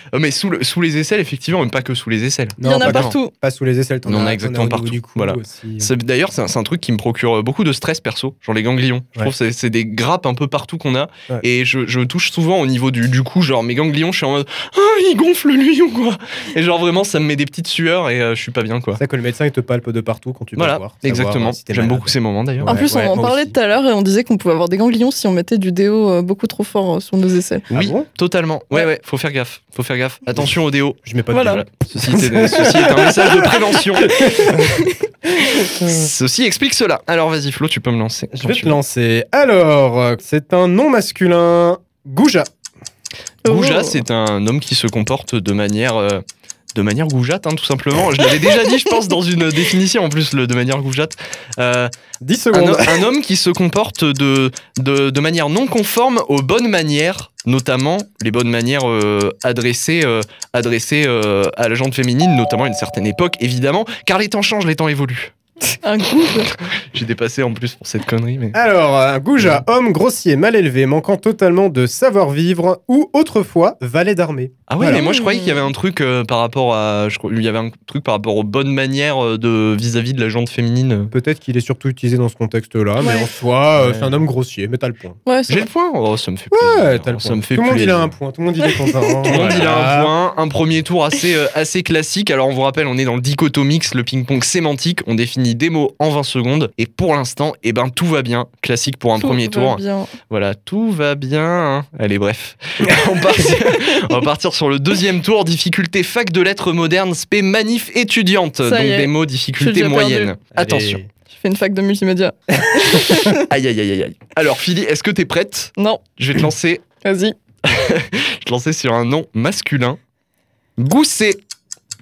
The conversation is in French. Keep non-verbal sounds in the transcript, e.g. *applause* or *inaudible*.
Euh, Mais sous, le- sous les aisselles, effectivement, mais pas que sous les aisselles. Il y en pas, a pas partout. pas sous les aisselles. t'en On en a as- t'en as au exactement niveau partout, Du cou voilà. aussi. euh. C'est- D'ailleurs, c'est un, c'est un truc qui me procure beaucoup de stress perso, genre les ganglions. Je Ouais. trouve que c'est- c'est des grappes un peu partout qu'on a. Ouais. Et je, je touche souvent au niveau du, du cou, genre mes ganglions, je suis en mode Ah, il gonfle lui ou quoi Et genre vraiment, ça me met des petites sueurs et euh, je suis pas bien quoi. C'est ça que le médecin il te palpe de partout quand tu vas Voilà, le voir. savoir, exactement. euh, si t'es J'aime malade. beaucoup ces moments d'ailleurs. Ouais, en plus, ouais, on en moi parlait aussi. tout à l'heure et on disait qu'on pouvait avoir des ganglions si on mettait du déo euh, beaucoup trop fort euh, sur nos aisselles. Ah oui, bon totalement. Ouais, ouais, faut faire gaffe. Faut faire gaffe. Attention au déo. Je mets pas de Voilà. déo. Voilà. Ceci, était- ceci est un message de *laughs* prévention. ceci explique cela. Alors vas-y Flo, tu peux me lancer. Je quand vais tu te veux. lancer. Alors, euh, c'est un nom masculin. Gouja. Gouja, Oh. c'est un homme qui se comporte de manière, euh, de manière goujate, hein, tout simplement. Je l'avais déjà dit, je pense, dans une définition en plus, le de manière goujate. Euh, 10 un, secondes. ho- un homme qui se comporte de, de, de manière non conforme aux bonnes manières, notamment les bonnes manières euh, adressées, euh, adressées euh, à la gente féminine, notamment à une certaine époque, évidemment, car les temps changent, les temps évoluent. Un gouffre. J'ai dépassé en plus pour cette connerie, mais. Alors, euh, un Gouja, homme grossier, mal élevé, manquant totalement de savoir-vivre ou autrefois valet d'armée. Ah ouais, Voilà. mais moi je croyais qu'il y avait un truc euh, par rapport à, je crois- il y avait un truc par rapport aux bonnes manières euh, de vis-à-vis de la gente féminine. Peut-être qu'il est surtout utilisé dans ce contexte-là, mais Ouais. en soi, euh, Ouais. c'est un homme grossier, mais t'as le point. Ouais, c'est J'ai le vrai. point. Oh, ça me fait plaisir. Ouais, t'as le ça point. me fait Tout le monde il plaisir. a un point, tout le monde il est content. *laughs* Tout le monde il a Voilà. un point, un premier tour assez, euh, assez classique. Alors on vous rappelle, on est dans le dichotomix, le ping-pong sémantique. On définit des mots en 20 secondes et pour l'instant, eh ben tout va bien. Classique pour un Tout premier va tour. bien. Voilà, tout va bien. hein. Allez, bref. *laughs* on, part- on va partir sur le deuxième tour. Difficulté fac de lettres modernes, spé manif étudiante. Ça Donc y est. des mots Je suis difficulté déjà moyenne. perdue. Attention. Allez. J'ai fait une fac de multimédia. Aïe, aïe, aïe, aïe, aïe. Alors, Philly, est-ce que t'es prête Non, Je vais te lancer, vas-y. je vais te lancer sur un nom masculin. Gousset.